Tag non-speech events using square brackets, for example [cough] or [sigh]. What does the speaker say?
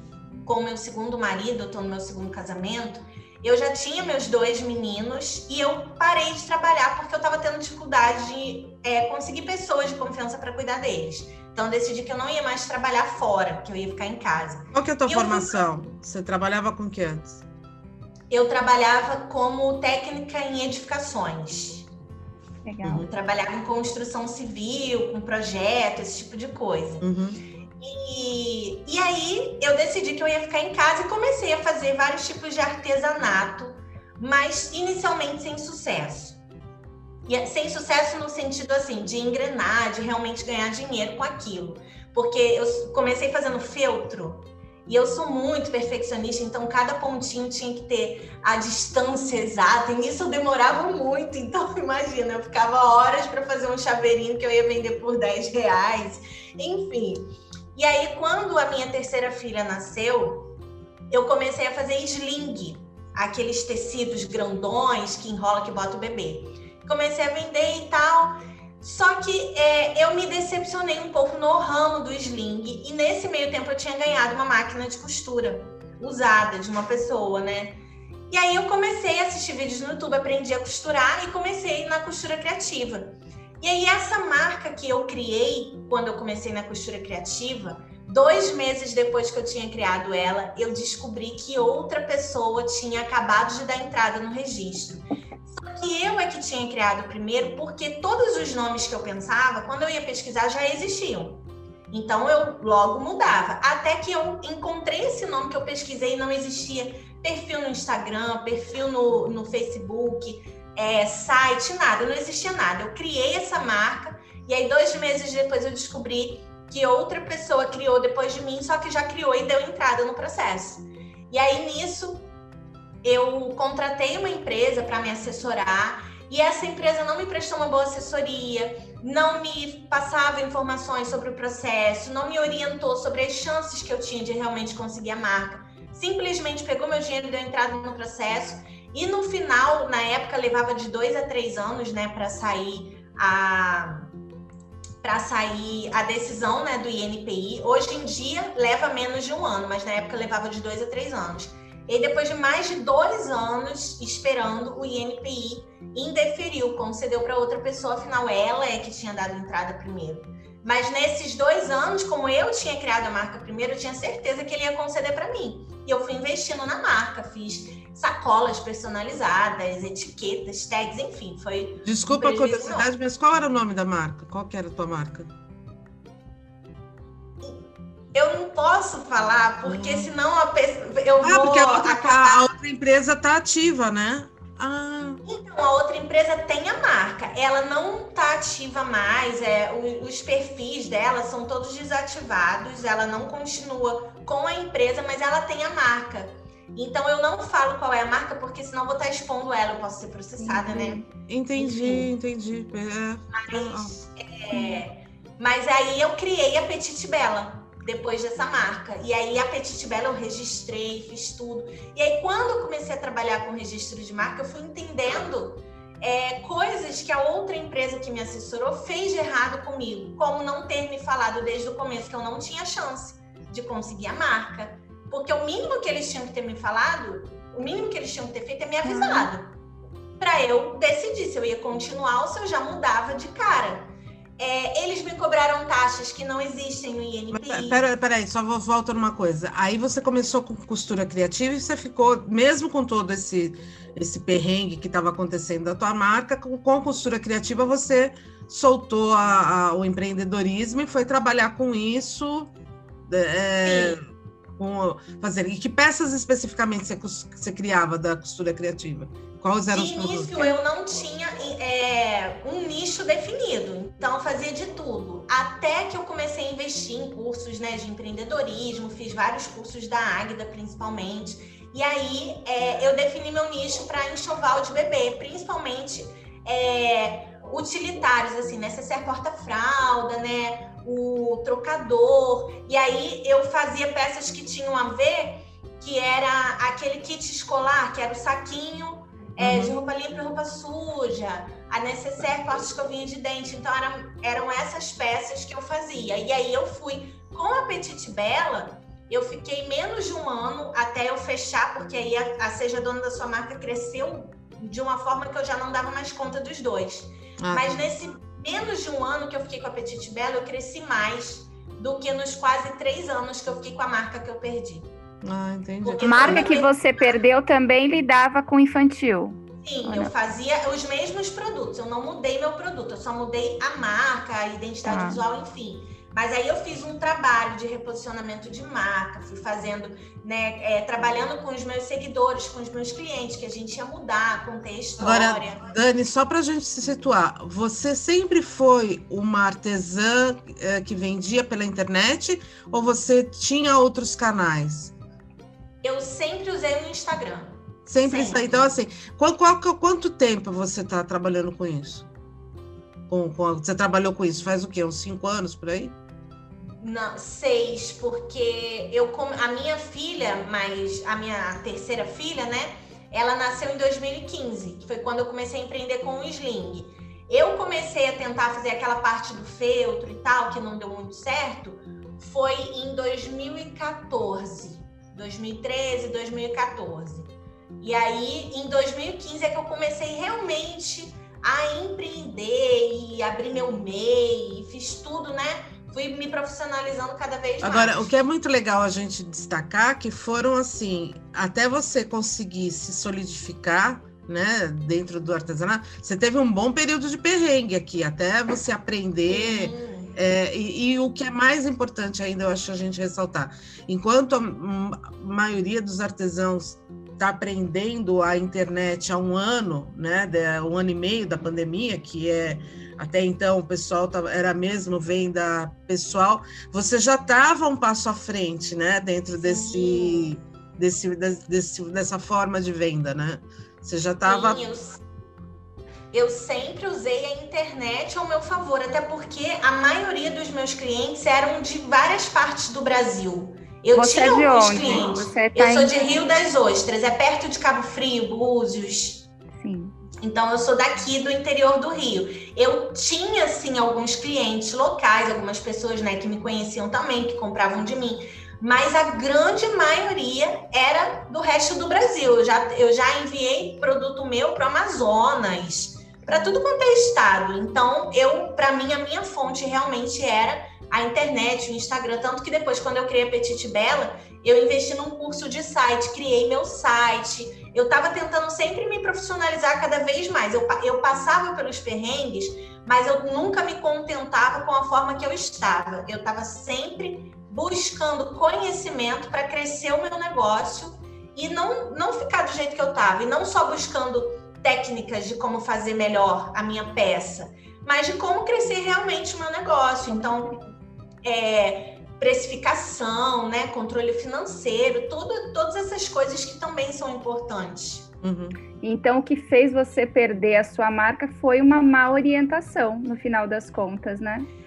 com meu segundo marido, eu tô no meu segundo casamento, eu já tinha meus dois meninos e eu parei de trabalhar porque eu estava tendo dificuldade de é, conseguir pessoas de confiança para cuidar deles. Então decidi que eu não ia mais trabalhar fora, que eu ia ficar em casa. Qual que é a tua formação? Você trabalhava com que antes? Eu trabalhava como técnica em edificações. Legal. Uhum. Trabalhar com construção civil, com projeto, esse tipo de coisa. Uhum. E, e aí eu decidi que eu ia ficar em casa e comecei a fazer vários tipos de artesanato, mas inicialmente sem sucesso. E é, sem sucesso no sentido assim, de engrenar, de realmente ganhar dinheiro com aquilo. Porque eu comecei fazendo feltro, e eu sou muito perfeccionista, então cada pontinho tinha que ter a distância exata. E nisso eu demorava muito. Então, [laughs] imagina, eu ficava horas para fazer um chaveirinho que eu ia vender por 10 reais. Enfim. E aí, quando a minha terceira filha nasceu, eu comecei a fazer sling, aqueles tecidos grandões que enrola, que bota o bebê. Comecei a vender e tal. Só que é, eu me decepcionei um pouco no ramo do sling e nesse meio tempo eu tinha ganhado uma máquina de costura usada de uma pessoa, né? E aí eu comecei a assistir vídeos no YouTube, aprendi a costurar e comecei na costura criativa. E aí essa marca que eu criei quando eu comecei na costura criativa, dois meses depois que eu tinha criado ela, eu descobri que outra pessoa tinha acabado de dar entrada no registro que eu é que tinha criado primeiro, porque todos os nomes que eu pensava, quando eu ia pesquisar, já existiam. Então eu logo mudava. Até que eu encontrei esse nome que eu pesquisei e não existia perfil no Instagram, perfil no, no Facebook, é, site, nada, não existia nada. Eu criei essa marca e aí dois meses depois eu descobri que outra pessoa criou depois de mim, só que já criou e deu entrada no processo. E aí nisso eu contratei uma empresa para me assessorar e essa empresa não me prestou uma boa assessoria, não me passava informações sobre o processo, não me orientou sobre as chances que eu tinha de realmente conseguir a marca. Simplesmente pegou meu dinheiro e deu entrada no processo. E no final, na época, levava de dois a três anos, né, para sair a para sair a decisão né, do INPI. Hoje em dia leva menos de um ano, mas na época levava de dois a três anos. E depois de mais de dois anos esperando, o INPI indeferiu, concedeu para outra pessoa, afinal ela é que tinha dado entrada primeiro. Mas nesses dois anos, como eu tinha criado a marca primeiro, eu tinha certeza que ele ia conceder para mim. E eu fui investindo na marca, fiz sacolas personalizadas, etiquetas, tags, enfim, foi. Desculpa um a curiosidade, mas qual era o nome da marca? Qual que era a tua marca? Eu não posso falar, porque hum. senão a pessoa. Eu ah, vou porque a outra, acabar... a outra empresa está ativa, né? Ah. Então, a outra empresa tem a marca. Ela não está ativa mais. É, os perfis dela são todos desativados. Ela não continua com a empresa, mas ela tem a marca. Então eu não falo qual é a marca, porque senão vou estar expondo ela, eu posso ser processada, né? uhum. Entendi, Enfim. entendi. É. Mas, é, mas aí eu criei a Petite Bela depois dessa marca. E aí, a Petit Bella eu registrei, fiz tudo. E aí, quando eu comecei a trabalhar com registro de marca, eu fui entendendo é, coisas que a outra empresa que me assessorou fez de errado comigo. Como não ter me falado desde o começo que eu não tinha chance de conseguir a marca. Porque o mínimo que eles tinham que ter me falado, o mínimo que eles tinham que ter feito é me avisado. Para eu decidir se eu ia continuar ou se eu já mudava de cara. É, eles me cobraram taxas que não existem no INPI. Peraí, peraí, só vou voltar numa coisa. Aí você começou com costura criativa e você ficou, mesmo com todo esse, esse perrengue que estava acontecendo da tua marca, com, com costura criativa você soltou a, a, o empreendedorismo e foi trabalhar com isso. É, com fazer. E que peças especificamente você, você criava da costura criativa? Quais eram de os produtos? início eu não tinha é, um nicho definido, então eu fazia de tudo. Até que eu comecei a investir em cursos né, de empreendedorismo, fiz vários cursos da Águida principalmente. E aí é, eu defini meu nicho para enxoval de bebê, principalmente é, utilitários, assim, necessaire porta-fralda, né? O trocador. E aí eu fazia peças que tinham a ver, que era aquele kit escolar, que era o saquinho é, de uhum. roupa limpa e roupa suja, a necessaire pasta escovinha de dente. Então, eram, eram essas peças que eu fazia. E aí eu fui com a Petite Bela, eu fiquei menos de um ano até eu fechar, porque aí a, a Seja Dona da Sua Marca cresceu de uma forma que eu já não dava mais conta dos dois. Ah, Mas tá. nesse menos de um ano que eu fiquei com a Petite Bela, eu cresci mais do que nos quase três anos que eu fiquei com a marca que eu perdi. Ah, entendi. Porque marca que você perdeu também lidava com infantil. Sim, Olha. eu fazia os mesmos produtos. Eu não mudei meu produto, eu só mudei a marca, a identidade ah. visual, enfim. Mas aí eu fiz um trabalho de reposicionamento de marca, fui fazendo, né, é, trabalhando com os meus seguidores, com os meus clientes, que a gente ia mudar, contar história. Agora, Dani, só para a gente se situar, você sempre foi uma artesã é, que vendia pela internet ou você tinha outros canais? Eu sempre usei o Instagram. Sempre, sempre. Então, assim, qual, qual, quanto tempo você está trabalhando com isso? Com, com, você trabalhou com isso faz o quê? Uns cinco anos por aí? Não, seis, porque eu a minha filha, mas a minha terceira filha, né? Ela nasceu em 2015, que foi quando eu comecei a empreender com o Sling. Eu comecei a tentar fazer aquela parte do feltro e tal, que não deu muito certo, foi em 2014, 2013, 2014. E aí, em 2015 é que eu comecei realmente a empreender e abrir meu MEI, fiz tudo, né? Fui me profissionalizando cada vez mais. Agora, o que é muito legal a gente destacar que foram assim, até você conseguir se solidificar, né, dentro do artesanato, você teve um bom período de perrengue aqui, até você aprender. É, e, e, o que é mais importante ainda, eu acho a gente ressaltar, enquanto a maioria dos artesãos está aprendendo a internet há um ano, né, um ano e meio da pandemia, que é até então o pessoal tava, era mesmo venda pessoal, você já estava um passo à frente, né, dentro desse, desse, desse, dessa forma de venda, né? Você já estava eu, eu sempre usei a internet ao meu favor, até porque a maioria dos meus clientes eram de várias partes do Brasil. Eu Você tinha é alguns onde? clientes. Você tá eu sou de Rio das Ostras, é perto de Cabo Frio, Búzios. Sim. Então eu sou daqui do interior do Rio. Eu tinha sim alguns clientes locais, algumas pessoas, né, que me conheciam também, que compravam de mim, mas a grande maioria era do resto do Brasil. Eu já, eu já enviei produto meu para Amazonas, para tudo quanto é estado. Então, eu, para mim, a minha fonte realmente era a internet, o Instagram, tanto que depois, quando eu criei a Petite Bela, eu investi num curso de site, criei meu site. Eu estava tentando sempre me profissionalizar cada vez mais. Eu, eu passava pelos perrengues, mas eu nunca me contentava com a forma que eu estava. Eu estava sempre buscando conhecimento para crescer o meu negócio e não, não ficar do jeito que eu estava. E não só buscando técnicas de como fazer melhor a minha peça, mas de como crescer realmente o meu negócio. Então, é, precificação, né, controle financeiro, tudo, todas essas coisas que também são importantes. Uhum. Então, o que fez você perder a sua marca foi uma má orientação, no final das contas, né?